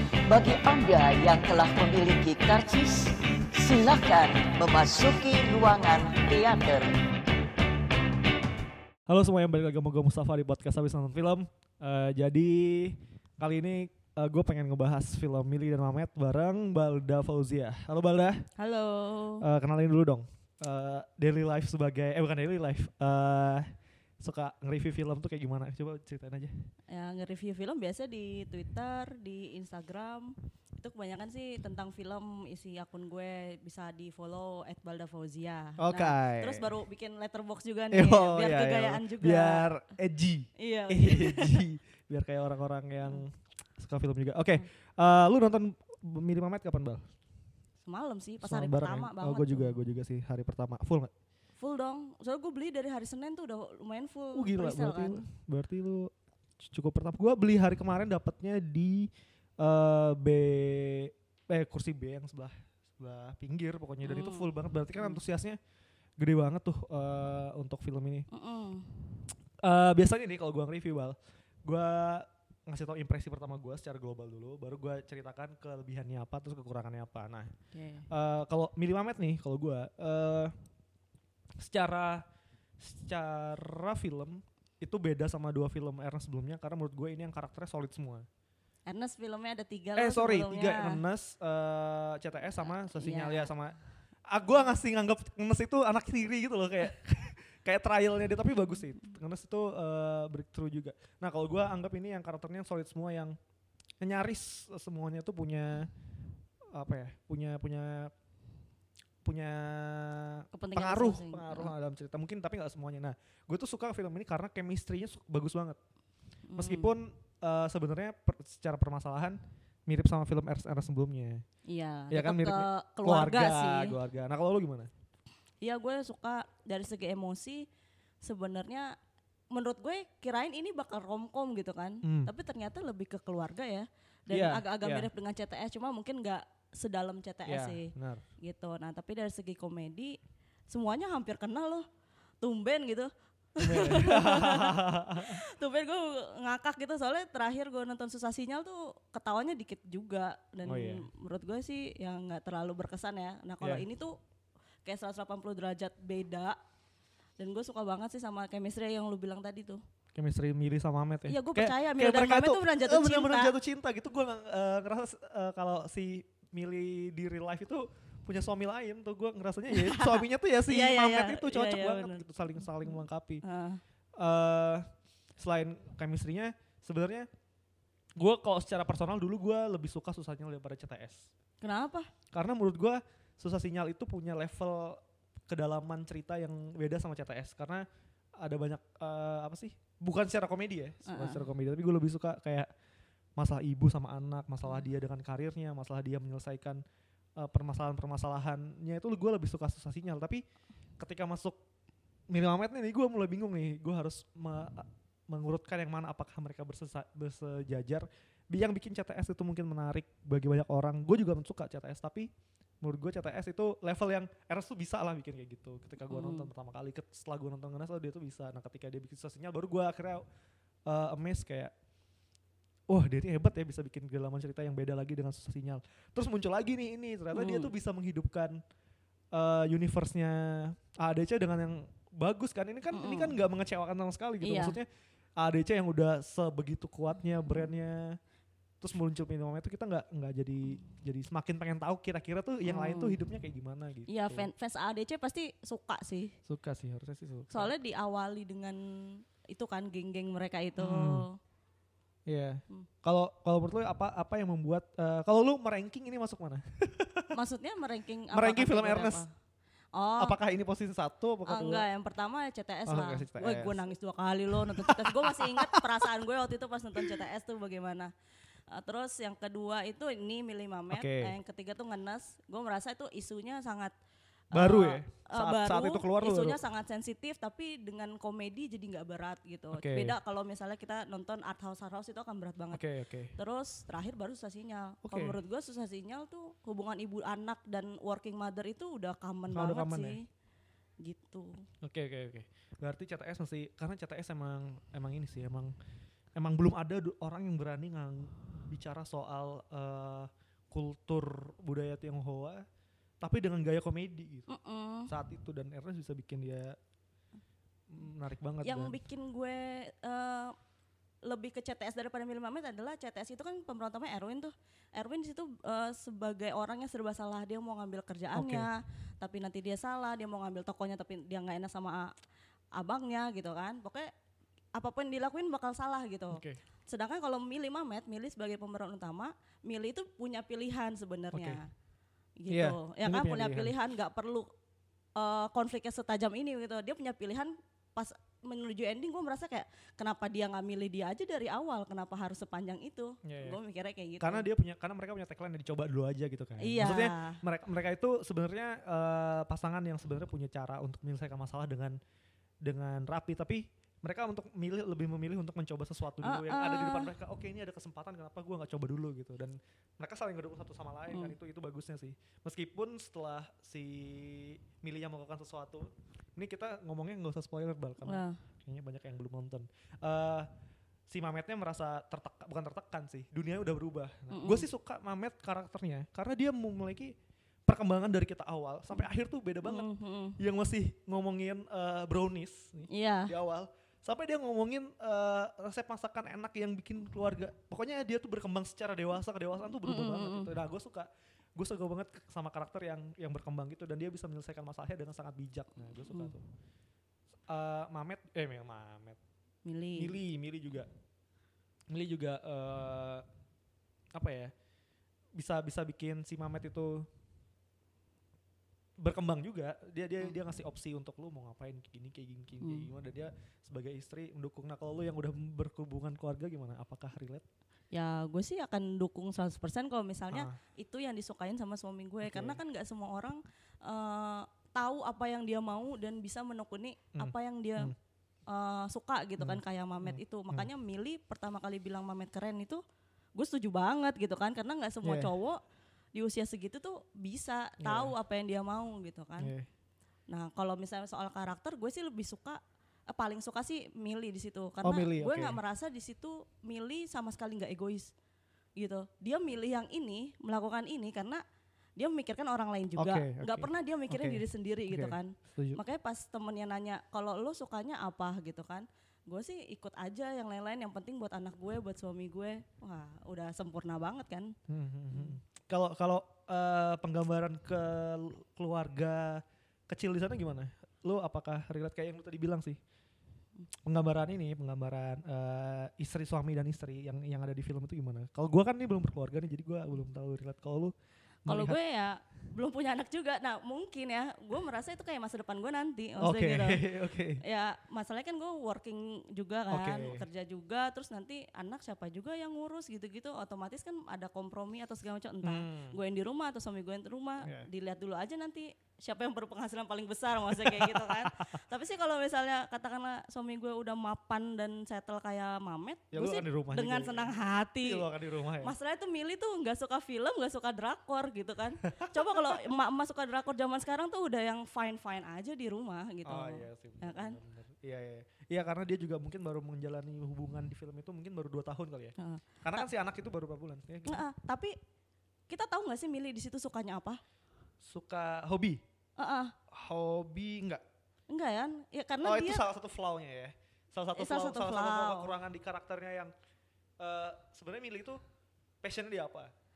Bagi Anda yang telah memiliki karcis, silakan memasuki ruangan teater. Halo semua yang balik lagi sama gue Mustafa di podcast Habis Nonton Film Eh, Jadi kali ini gue pengen ngebahas film Mili dan Mamet bareng Balda Fauzia Halo Balda, Halo. Eh, kenalin dulu dong Eh, Daily life sebagai, eh bukan daily life eh, Suka nge-review film tuh kayak gimana? Coba ceritain aja Ya nge-review film biasa di Twitter, di Instagram. Itu kebanyakan sih tentang film isi akun gue bisa di follow @baldafauzia. Oke. Nah, terus baru bikin letterbox juga nih Oh, biar iya, iya. kegayaan juga. Biar edgy Iya. Edgy Biar kayak orang-orang yang suka film juga Oke, eh, lu nonton Mili Mamet kapan Bal? Semalam sih pas Semalam hari pertama ya? banget. Oh gue juga, gue juga sih hari pertama Full gak? Full dong. Soalnya gue beli dari hari Senin tuh udah lumayan full. Oh gila, berarti, kan. lu, berarti lu cukup pertama. Gua beli hari kemarin dapatnya di eh, B, eh kursi B yang sebelah sebelah pinggir pokoknya dan itu Hmm. full banget. Berarti kan Hmm. antusiasnya gede banget tuh eh, untuk film ini. Mm-mm. Eh, biasanya nih kalau gua nge-review bal, gua ngasih tau impresi pertama gua secara global dulu, baru gua ceritakan kelebihannya apa, terus kekurangannya apa. Nah, Oke. Eh, kalau Mili Mamet nih kalau gua eh secara secara film itu beda sama dua film Ernest sebelumnya karena menurut gue ini yang karakternya solid semua. Ernest filmnya ada tiga eh loh sorry, sebelumnya. tiga Ernest, eh, CTS sama Iya. ya sama ah, gua ngasih nganggap Ernest itu anak tiri gitu loh kayak kayak trialnya dia tapi bagus sih. Ernest itu eh, breakthrough juga. Nah, kalau gua anggap ini yang karakternya solid semua yang nyaris semuanya tuh punya apa ya? Punya punya punya Kepentingan pengaruh masing-masing. pengaruh Heeh. dalam cerita mungkin tapi nggak semuanya nah gue tuh suka film ini karena chemistry-nya bagus banget Mm. meskipun eh, sebenarnya per- secara permasalahan mirip sama film Ernest sebelumnya Iya, Iya kan, mirip- ke keluarga, sih. keluarga nah kalau lu gimana Iya gue suka dari segi emosi sebenarnya menurut gue kirain ini bakal romcom gitu kan Hmm. tapi ternyata lebih ke keluarga ya dan Iya, agak-agak iya. mirip dengan CTS cuma mungkin nggak sedalam CTS Iya, sih benar. gitu. Nah tapi dari segi komedi semuanya hampir kenal loh. Tumben gitu. Tumben. Gue ngakak gitu. Soalnya terakhir gue nonton susah sinyal tuh ketawanya dikit juga. Dan Oh, iya. menurut gue sih yang nggak terlalu berkesan ya. Nah kalau Iya. ini tuh kayak 180 derajat beda. Dan gue suka banget sih sama chemistry yang lu bilang tadi tuh. Chemistry Mili sama Mamet ya? Iya, Kayak- percaya kayak dan Mamet tuh beneran jatuh eh, cinta. jatuh cinta gitu. Gue ngerasa eh, kalau si Mili di real life itu punya suami lain tuh gue ngerasanya ya suaminya tuh ya si Iya, iya, Mamet iya. itu cocok iya, banget bener. gitu saling saling melengkapi Ah, eh selain chemistry-nya sebenarnya gue kalau secara personal dulu gue lebih suka susah sinyal daripada CTS kenapa karena menurut gue susah sinyal itu punya level kedalaman cerita yang beda sama CTS karena ada banyak eh, apa sih bukan secara komedi ya bukan Uh-uh. secara komedi tapi gue lebih suka kayak masalah ibu sama anak masalah dia dengan karirnya masalah dia menyelesaikan eh, permasalahan-permasalahannya itu gue lebih suka susah sinyal tapi ketika masuk Milimamet nih gue mulai bingung nih gue harus me- mengurutkan yang mana apakah mereka bersesa- bersejajar. Yang bikin CTS itu mungkin menarik bagi banyak orang gue juga suka CTS tapi menurut gue CTS itu level yang RS tuh bisa lah bikin kayak gitu. Ketika gue Hmm. nonton pertama kali setelah gue nonton Ngenes oh dia tuh bisa. Nah ketika dia bikin susah sinyal baru gue akhirnya uh, amazed kayak wah dia ini hebat ya bisa bikin kedalaman cerita yang beda lagi dengan susah sinyal terus muncul lagi nih ini ternyata dia Hmm. tuh bisa menghidupkan uh, universe-nya ADC dengan yang bagus kan ini kan ini Mm-mm. kan nggak mengecewakan sama sekali gitu Iya. maksudnya ADC yang udah sebegitu kuatnya brandnya terus muncul minum itu kita nggak nggak jadi jadi semakin pengen tahu kira-kira tuh yang lain tuh Hmm. hidupnya kayak gimana gitu Iya fan, fans ADC pasti suka sih suka sih harusnya sih suka soalnya diawali dengan itu kan geng-geng mereka itu Hmm. Iya. Hmm. Kalau kalau menurut lu apa apa yang membuat eh, kalau lu meranking ini masuk mana? maksudnya meranking apa Meranking film Ernest. apa? oh Apakah ini posisi satu apakah Ah, kedua? enggak, yang pertama CTS Oh, lah. CTS. Gue gue nangis dua kali loh nonton CTS. gue masih ingat perasaan gue waktu itu pas nonton CTS tuh bagaimana. Uh, terus yang kedua itu ini Mili Mamet. Oke. Eh, yang ketiga tuh Ngenes. Gue merasa itu isunya sangat Baru uh, ya? uh, Saat- baru, saat itu keluar isunya baru. sangat sensitif tapi dengan komedi jadi nggak berat gitu. Oke. Beda kalau misalnya kita nonton art house art house itu akan berat banget. Oke oke. Terus terakhir baru susah sinyal. Oke. Kalau menurut gue susah sinyal tuh hubungan ibu anak dan working mother itu udah common udah banget common ya? sih. Gitu. Oke oke oke. Berarti CTS masih karena CTS emang emang ini sih emang emang belum ada orang yang berani ngang bicara soal eh, kultur budaya Tionghoa tapi dengan gaya komedi gitu Mm-mm. saat itu dan Ernest bisa bikin dia menarik banget yang dan- bikin gue eh, lebih ke CTS daripada Milih Mamet adalah CTS itu kan pemeran utamanya Erwin tuh. Erwin di situ eh, sebagai orang yang serba salah dia mau ngambil kerjaannya, tapi nanti dia salah, dia mau ngambil tokonya tapi dia nggak enak sama abangnya gitu kan. Pokoknya apa pun yang dilakuin bakal salah gitu. Oke. Sedangkan kalau Milih Mamet, Milih sebagai pemeran utama, Milih itu punya pilihan sebenarnya. Gitu. Iya, ya kan punya pilihan. nggak perlu eh, konfliknya setajam ini gitu. Dia punya pilihan pas menuju ending gue merasa kayak kenapa dia nggak milih dia aja dari awal, kenapa harus sepanjang itu? Iya, iya. Gue mikirnya kayak gitu. karena dia punya karena mereka punya tagline yang dicoba dulu aja gitu kan Iya. maksudnya mereka mereka itu sebenarnya eh, pasangan yang sebenarnya punya cara untuk menyelesaikan masalah dengan dengan rapi tapi mereka untuk milih lebih memilih untuk mencoba sesuatu dulu yang ada di depan Uh-uh. mereka oke ini ada kesempatan kenapa gua nggak coba dulu gitu dan mereka saling ngedukung satu sama lain kan Hmm. itu itu bagusnya sih meskipun setelah si milihnya melakukan sesuatu ini kita ngomongnya nggak usah spoiler bal karena Nah, kayaknya banyak yang belum nonton. Eh si Mametnya merasa tertekan, bukan tertekan sih, dunianya udah berubah. Nah, Mm-mm. Gue sih suka Mamet karakternya karena dia memiliki perkembangan dari kita awal sampai akhir tuh beda banget. mm, mm. Yang masih ngomongin eh, brownies nih Iya. di awal, sampai dia ngomongin eh, resep masakan enak yang bikin keluarga. Pokoknya dia tuh berkembang secara dewasa, kedewasaan tuh berubah Mm-mm, banget mm-mm. gitu. Nah gue suka gue suka banget sama karakter yang yang berkembang gitu dan dia bisa menyelesaikan masalahnya dengan sangat bijak. Nah gue suka Mm. tuh. Eh, Mamet, eh Mamet, Milih. Mili, Mili juga. Mili juga eh apa ya? Bisa bisa bikin si Mamet itu berkembang juga. Dia dia Hmm. dia ngasih opsi untuk lu mau ngapain kayak gini kayak gini kayak Hmm. gimana dan dia sebagai istri mendukung. Nah, kalau lu yang udah berhubungan keluarga gimana? Apakah relate? Ya gue sih akan dukung 100% kalau misalnya Ah, itu yang disukain sama suami gue Oke. karena kan nggak semua orang eh, tahu apa yang dia mau dan bisa menekuni Hmm. apa yang dia Hmm. eh, suka gitu kan Hmm. kayak Mamet Hmm. itu makanya Mili pertama kali bilang Mamet keren itu gue setuju banget gitu kan karena nggak semua Yeah. cowok di usia segitu tuh bisa Yeah. tahu apa yang dia mau gitu kan iya. nah kalau misalnya soal karakter gue sih lebih suka eh, paling suka sih Mili di situ karena Oh, Millie, gue nggak merasa di situ Mili sama sekali nggak egois gitu dia milih yang ini melakukan ini karena dia memikirkan orang lain juga nggak oke. pernah dia mikirin Oke, diri sendiri gitu oke. kan Setuju. makanya pas temennya nanya kalau lo sukanya apa gitu kan gue sih ikut aja yang lain-lain yang penting buat anak gue buat suami gue wah udah sempurna banget kan Hmm, hmm, hmm. Kalau kalau eh, penggambaran ke keluarga kecil di sana gimana? Lu apakah relate kayak yang lu tadi bilang sih? Penggambaran ini, penggambaran eh, istri suami dan istri yang yang ada di film itu gimana? Kalau gua kan ini belum berkeluarga nih, jadi gua belum tahu relate. Kalau lu kalau gue ya belum punya anak juga nah mungkin ya gue merasa itu kayak masa depan gue nanti Oke, gitu oke. ya masalahnya kan gue working juga kan Oke. kerja juga terus nanti anak siapa juga yang ngurus gitu-gitu otomatis kan ada kompromi atau segala macam entah Hmm. gue yang di rumah atau suami gue yang di rumah Iya. dilihat dulu aja nanti siapa yang berpenghasilan paling besar maksudnya kayak gitu kan tapi sih kalau misalnya katakanlah suami gue udah mapan dan settle kayak Mamet Ya gue sih di rumah dengan juga ya. senang hati Iya, lu akan di rumah ya. Masalahnya tuh Mili tuh nggak suka film, nggak suka drakor gitu kan. Coba kalau emak-emak suka drakor zaman sekarang tuh udah yang fine-fine aja di rumah gitu. Oh iya sih. Ya kan? bener-bener. Iya iya. Iya karena dia juga mungkin baru menjalani hubungan di film itu mungkin baru dua tahun kali ya. Heeh. Karena kan si anak itu baru berapa bulan? Ya, gitu. Nggak, ah, tapi kita tahu nggak sih Mili di situ sukanya apa? Suka hobi? Heeh. Hobi enggak? enggak ya? Ya karena oh dia itu salah satu flaw-nya ya. Salah satu Eh, salah flaw, satu salah satu flaw. kekurangan di karakternya yang eh sebenarnya Milih itu passionnya dia apa?